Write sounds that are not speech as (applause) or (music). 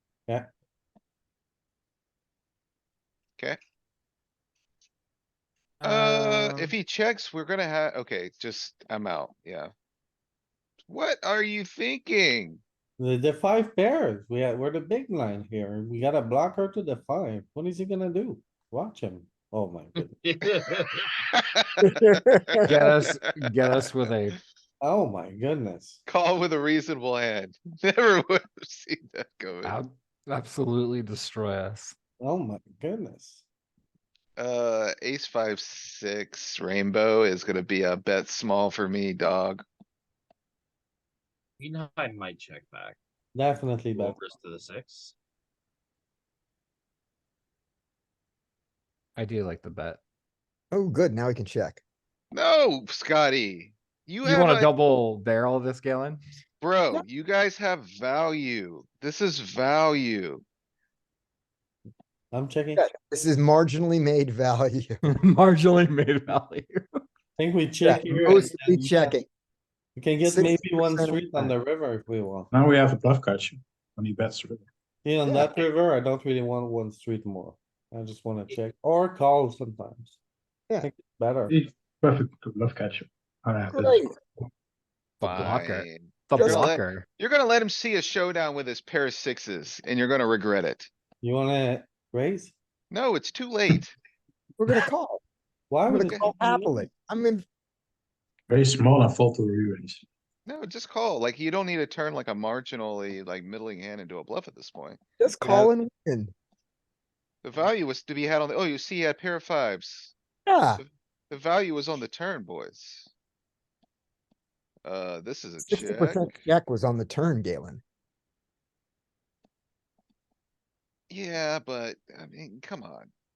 Yeah. Okay, uh, if he checks, we're gonna have, okay, just, I'm out, yeah. What are you thinking? (laughs) The, the five pairs, we are, we're the big line here. We got a blocker to the five. What is he gonna do? Watch him. Oh my goodness. (laughs) (laughs) Get us, get us with a, Oh my goodness. Call with a reasonable hand. (laughs) Never would have seen that going. ab- absolutely destroy us. Oh my goodness. Uh, ace five, six rainbow is gonna be a bet small for me, dog. Queen high might check back, Definitely bet. overs to the six. I do like the bet. Oh, good. Now we can check. No, Scotty. You You have wanna a, double barrel this, Galen? (laughs) bro, you guys have value. This is value. I'm checking. Yeah. This is marginally (laughs) made value. Marginally made value. Think we Yeah, check here. and Mostly then checking. We can get maybe one 60% of street on the the river if we want. Now we have a bluff catch when he bets. with it. Yeah, on Uh, Yeah. that river, I don't really want one street more. I just wanna check or call sometimes. I Yeah. think it's Better. It's perfect to bluff catch. I have that. Great. The blocker, Fine. the Just- blocker. You're gonna let him see a showdown with his pair of sixes and you're gonna regret it. You wanna raise? No, it's too late. We're (laughs) gonna call. Why I'm would gonna it? call happily. I mean, Very small and fall to the re-raise. No, just call. Like, you don't need to turn like a marginally, like middling hand into a bluff at this point. just Yeah. call and win. The value was to be had on the, oh, you see, he had a pair of fives. Yeah, The value was on the turn, boys. Uh, this is a sixty percent check. check was on the turn, Galen. Yeah, but I mean, come on.